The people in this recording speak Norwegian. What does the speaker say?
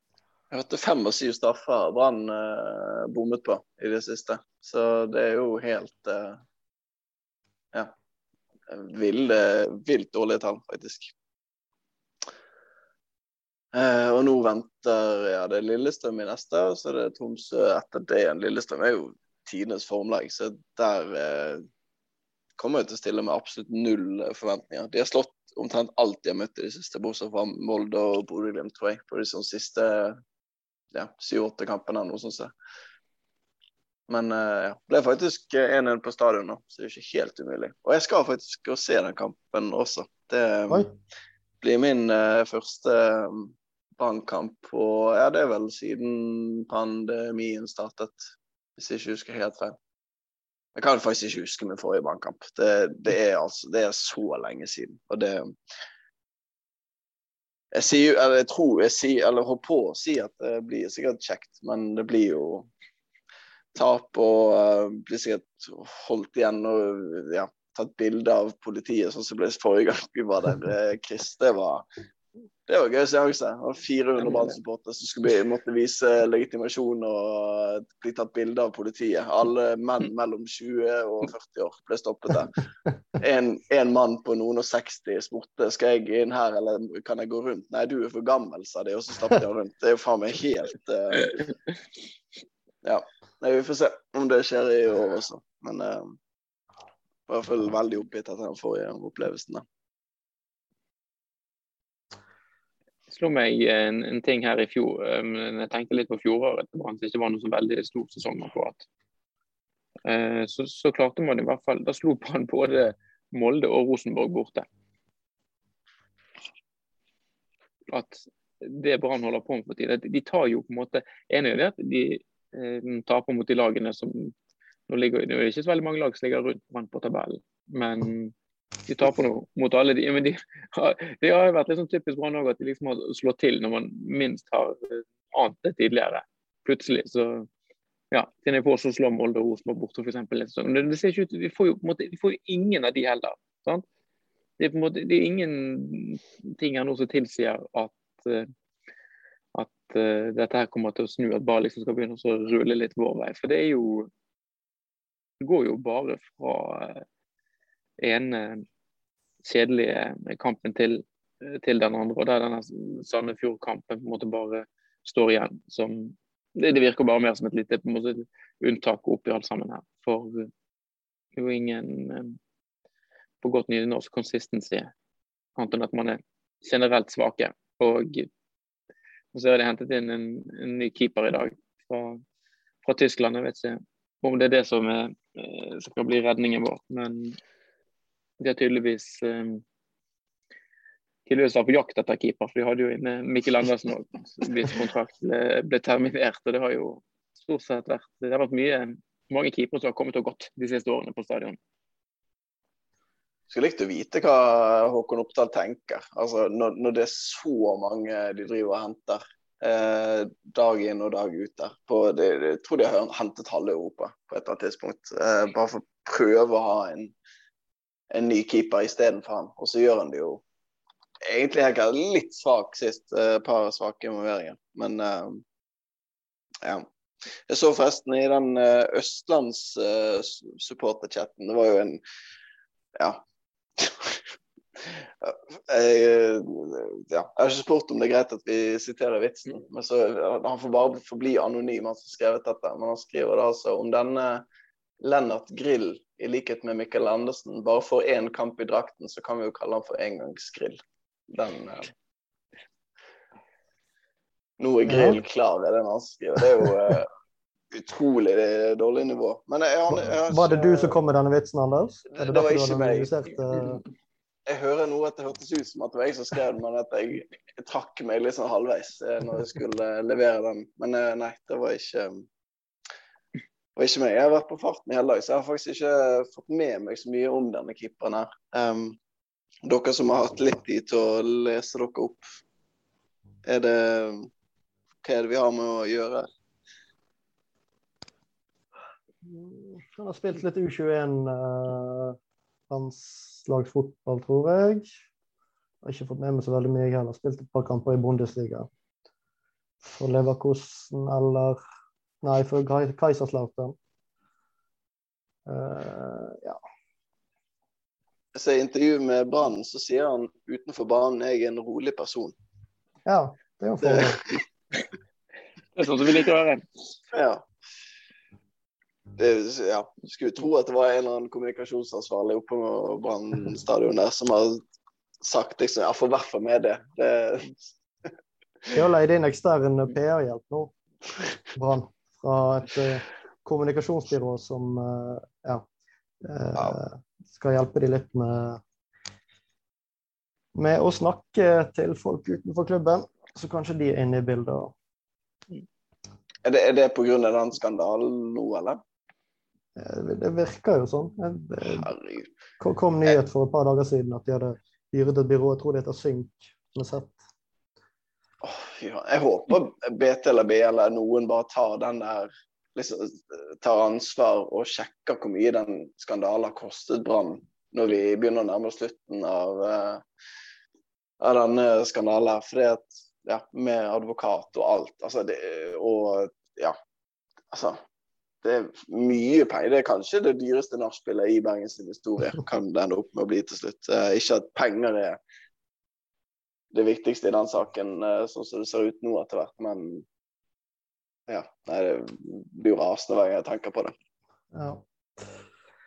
Jeg hørte fem og syv straffer Brann eh, bommet på i det siste. Så det er jo helt eh, ja, vilt, vilt dårlige tall, faktisk. Eh, og nå venter ja, det Lillestrøm i neste, og så er det Tromsø etter det igjen. Lillestrøm er jo tidenes formlag, så der eh, kommer jeg til å stille med absolutt null forventninger. De har slått omtrent alt de har møtt i det siste, bortsett fra Molde og Bodø-Glimt, tror jeg. På de sånn siste ja, syv-åtte kampene eller noe sånt. Men uh, ja, ble faktisk 1-1 på stadion nå, så det er ikke helt umulig. Og jeg skal faktisk gå og se den kampen også. Det Oi. blir min uh, første um, brannkamp. Og ja, det er vel siden pandemien startet, hvis jeg ikke husker helt feil. Jeg kan faktisk ikke huske min forrige bankkamp. Det, det, er altså, det er så lenge siden. Og det Jeg sier, jo, eller jeg tror jeg sier, eller holder på å si at det blir sikkert kjekt, men det blir jo tap og uh, blir sikkert holdt igjen og ja, tatt bilde av politiet, sånn som ble forrige gang vi var der. Chris, det var det var gøy seanse. Det var 400 brannsupportere som skulle måtte vise legitimasjon og bli tatt bilde av politiet. Alle menn mellom 20 og 40 år ble stoppet der. En, en mann på noen og 60 spurte skal jeg inn her eller kan jeg gå rundt. Nei, du er for gammel, sa de, og så stappet han rundt. Det er jo faen meg helt uh... Ja. Nei, vi får se om det skjer i år også. Men uh, i hvert fall veldig oppgitt etter den forrige opplevelsen. da. Slo meg en, en, ting her i fjor. Um, jeg tenkte litt på fjoråret. Det ikke var noe så veldig stor sesong akkurat. Uh, så, så, klarte man i hvert fall Da slo man både Molde og Rosenborg borte. At det Brann holder på med for tiden, de tar jo på en måte En er at de uh, taper mot de lagene som nå ligger, Det er ikke så veldig mange lag som ligger rundt Brann på tabellen, men de taper nå mot alle de. Men de, det har jo vært liksom typisk Brann at de liksom har slått til når man minst har eh, ant det tidligere. Plutselig så ja, jeg på så slå Molde og Rosenborg borte, f.eks. Det, det ser ikke ut, vi får jo, på en måte, vi får jo ingen av de heller. Sant? Det, er på en måte, det er ingenting her nå som tilsier at, eh, at uh, dette her kommer til å snu, at bare liksom skal begynne å rulle litt vår vei. For det er jo Det går jo bare fra ene kjedelige kampen til, til den andre. Og der denne Sandefjord-kampen på en måte bare står igjen som det, det, virker bare mer som et lite måte, unntak oppi alt sammen her. For er jo ingen på godt nynorsk consistency, annet enn at man er generelt svake. Og, og så har de hentet inn en, en ny keeper i dag fra, fra, Tyskland. Jeg vet ikke om det er det som, er, som kan bli redningen vår, men de har tydeligvis tydeligvis var på jakt etter keeper. for De hadde jo inne Mikkel Andersen òg, hvis kontrakt ble, ble, terminert. og Det har jo stort sett vært det har vært mye, mange keepere som har kommet og gått de siste årene på stadion. Skulle likt å vite hva Håkon Oppdal tenker. Altså, når, når, det er så mange de driver og henter eh, dag inn og dag ut der. På, det, jeg tror de har hentet halve Europa på et eller annet tidspunkt. Eh, bare for å prøve å ha en, en ny keeper istedenfor han. Og så gjør han det jo egentlig helt litt svak sist. Et par svake involveringer. Men uh, ja. Jeg så forresten i den uh, østlandssupporterchatten, uh, det var jo en Ja. jeg, ja. jeg har ikke spurt om det er greit at vi siterer vitsen, men så, han får bare forbli anonym, han som har skrevet dette. Men han skriver det altså om denne Lennart Grill, i likhet med Mikkel Andersen, bare får én kamp i drakten, så kan vi jo kalle han for engangsgrill den eh... Nå er Grill klar, er den han skriver. Det er jo eh, utrolig dårlig nivå. Men jeg, jeg, jeg, Var det du som kom med denne vitsen, Anders? Det, det, var ikke meg. Uh... Jeg hører nå at det hørtes ut som at det var jeg som skrev den, men at jeg, jeg trakk meg litt sånn halvveis når jeg skulle levere den. Men nei, det var ikke var ikke meg. Jeg har vært på farten i hele dag, så jeg har faktisk ikke fått med meg så mye om denne keeperen her. Um, dere som har hatt litt tid til å lese dere opp, er det Hva er det vi har med å gjøre? Han har spilt litt U21 eh, tror jeg. Jeg har ikke fått med meg så veldig mye, jeg heller. Spilt et par kamper i Bundesliga. For Leverkosten eller Nei, for Kaiserslautern. Uh, ja ser intervju med Brann, så sier han utenfor banen jeg er en rolig person. Ja, det er jo for... det er sånn som vi liker å høre. Ja. Det, ja. Skulle tro at det var en eller annen kommunikasjonsansvarlig oppe på Brann stadion der som har sagt liksom, ja, for hvert fall med det. det... De har leid inn ekstern PR-hjelp nå, Brann, fra et uh, kommunikasjonsbyrå som uh, ja, uh, skal hjelpe dem litt med, med å snakke til folk utenfor klubben. Så kanskje de er inne i bildet. Er det, er det pga. den skandalen nå, eller? Det virker jo sånn. Det kom nyhet for et par dager siden at de hadde hyret et byrå, jeg tror det heter Synk, med sett. Jeg håper BT eller B eller noen bare tar den der liksom, tar ansvar og sjekker hvor mye den skandalen har kostet Brann, når vi begynner å nærme oss slutten av, uh, av denne skandalen. Fordi at, ja, med advokat og alt. Altså, det, og ja, altså det er mye penger. Det er kanskje det dyreste nachspielet i Bergens historie. Kan det ende opp med å bli til slutt. Uh, ikke at penger er det viktigste i den saken, uh, sånn som det ser ut nå etter hvert, men ja. Nei, det blir jo rasende hver gang jeg tenker på det. Ja.